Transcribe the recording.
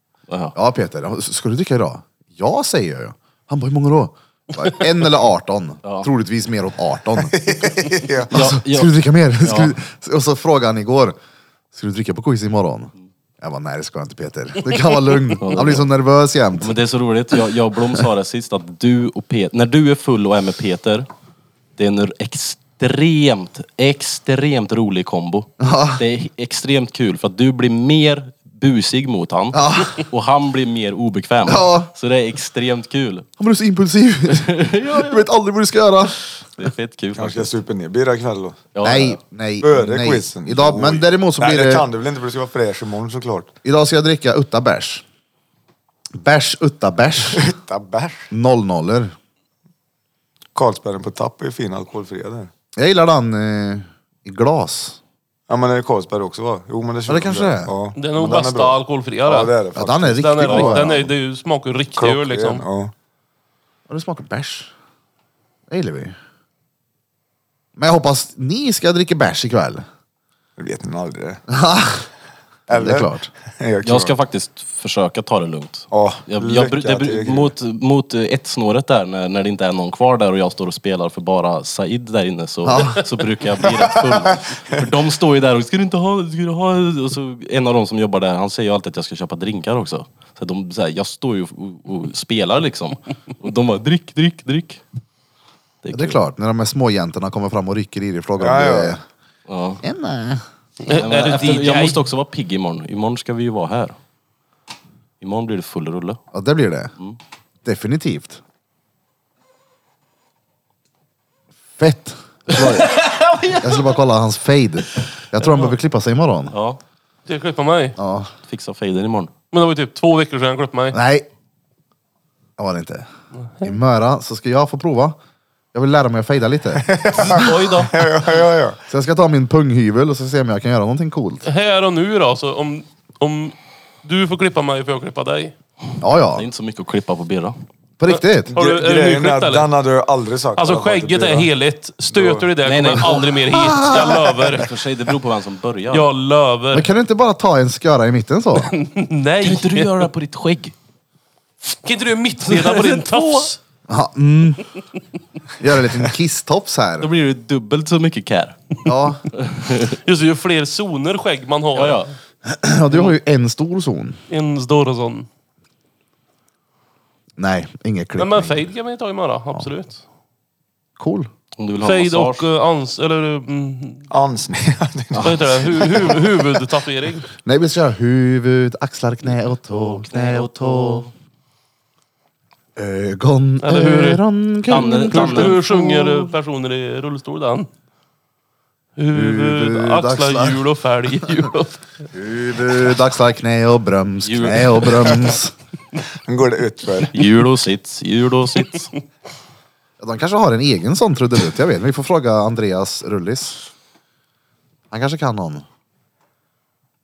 Ja. Ja Peter, "Ja, s- ska du dricka idag? Ja säger jag ju. Han bara, hur många då? Jag bara, En eller 18. Troligtvis mer åt 18. Ja, ja. Ska du dricka mer? Ska du... Och så frågade han igår, ska du dricka på quiz imorgon? Jag bara, nej det ska jag inte Peter. Du kan vara lugn. Han blir så nervös jämt. Men det är så roligt, jag, jag och Blom sa det sist att du och Peter, när du är full och är med Peter, det är en extremt, extremt rolig kombo. Det är extremt kul för att du blir mer busig mot han och han blir mer obekväm. Ja. Så det är extremt kul. Han blir så impulsiv. Du vet aldrig vad du ska göra. Det är fett kul Kanske jag faktiskt. super ner bira ikväll då. Ja, Nej, nej, Före nej. quizen. Idag, men Oj. däremot så Nej blir det det... kan du väl inte för du ska vara fräsch imorgon såklart. Idag ska jag dricka utta bärs. Bärs utta bärs. Titta bärs. Noll nollor. Carlsbergen på tapp är ju fin alkoholfria där. Jag gillar den eh, i glas. Ja men är det Carlsberg också va? Jo men det Ja, det kanske det är. Ja. Det är Men nog den bästa bra. alkoholfria Ja det är det Ja, faktiskt. den är riktigt Den är, bra. den är, det är ju- smakar ju riktig öl Klockren, liksom. Ja. Ja, det smakar bärs. Det gillar vi. Men jag hoppas ni ska dricka bärs ikväll. Det vet ni aldrig det. Det är klart. Jag, Jag ska faktiskt försöka ta det lugnt. Ja, Jag, jag, bru- lycka det, bru- till, Gry. mot mot eh, ett-snåret där, när, när det inte är någon kvar där och jag står och spelar för bara Said där inne, så, så brukar jag bli rätt full. För de står ju där och ska du inte ha, ska du ha? Och så, en av de som jobbar där, han säger ju alltid att jag ska köpa drinkar också. Så de, så här, jag står ju och, och, och spelar liksom. Och de bara, drick, drick, drick. Ja, Det är kul. klart, när de här småjäntorna kommer fram och rycker i dig och frågar Ja, om du ja. är... Ja. Emma. Är, är du Efter, DJ? jag måste också vara pigg imorgon. Imorgon ska vi ju vara här. Imorgon blir det full rulle. Ja, det blir det. Definitivt. Fett. Jag skulle bara- Jag skulle bara kolla hans fade. Jag tror han behöver klippa sig imorgon. Ja, Ska jag klippa mig? Ja. fixa fejden imorgon. Men det var ju typ två veckor sedan jag klippte mig. Nej. Det var det inte. I Möra så ska jag få prova. Jag vill lära mig att fejda lite. Oj då. Ja, ja, ja. Så jag ska ta min punghyvel och så se om jag kan göra någonting coolt. Här och nu då, så om, om du får klippa mig får jag klippa dig. Ja, Det är ja. inte så mycket att klippa på birra. På riktigt. Har du- Gre- är du Grejen nyklippt, är att eller? den hade jag aldrig sagt. Alltså Jag hade inte skägget är blivit. heligt. Stöter du det Nej, kommer nej. jag aldrig mer hit. Jag I och löver. för sig, det beror på vem som börjar. Jag Men löver. kan du inte bara ta en sköra i mitten så? Nej. Kan inte du göra det på ditt skägg? Kan inte du mittleda på din tofs? Ja, mm. Göra en liten kisstops Då här. blir det dubbelt så mycket care. Ja. Just det, ju fler zoner skägg man har. Ja, ja. ja, du har ju en stor zon. En stor och sån. Nej, inget klippning. Nej men fade kan man ju ta imorgon, absolut. Cool. Om du vill ha Fade massage. och eh, ans... Eller mm, Ansning. vad heter det? Hu, hu, huvudtatuering. Nej, vi ska köra huvud, axlar, knä och tå, knä och tå. Ögon, Eller hur? öron, Anne- kung, Dan- kung. Hur, hur sjunger personer i rullstol den? Huvud, Huvud, axlar, axlar. hjul och fälg. hjul och- Huvud, axlar, knä och bröms, Djur. knä och bröms. Nu går det utför. Jul och sits, jul och sits. Ja, De kanske har en egen sån trudelutt, jag vet Vi får fråga Andreas Rullis. Han kanske kan någon.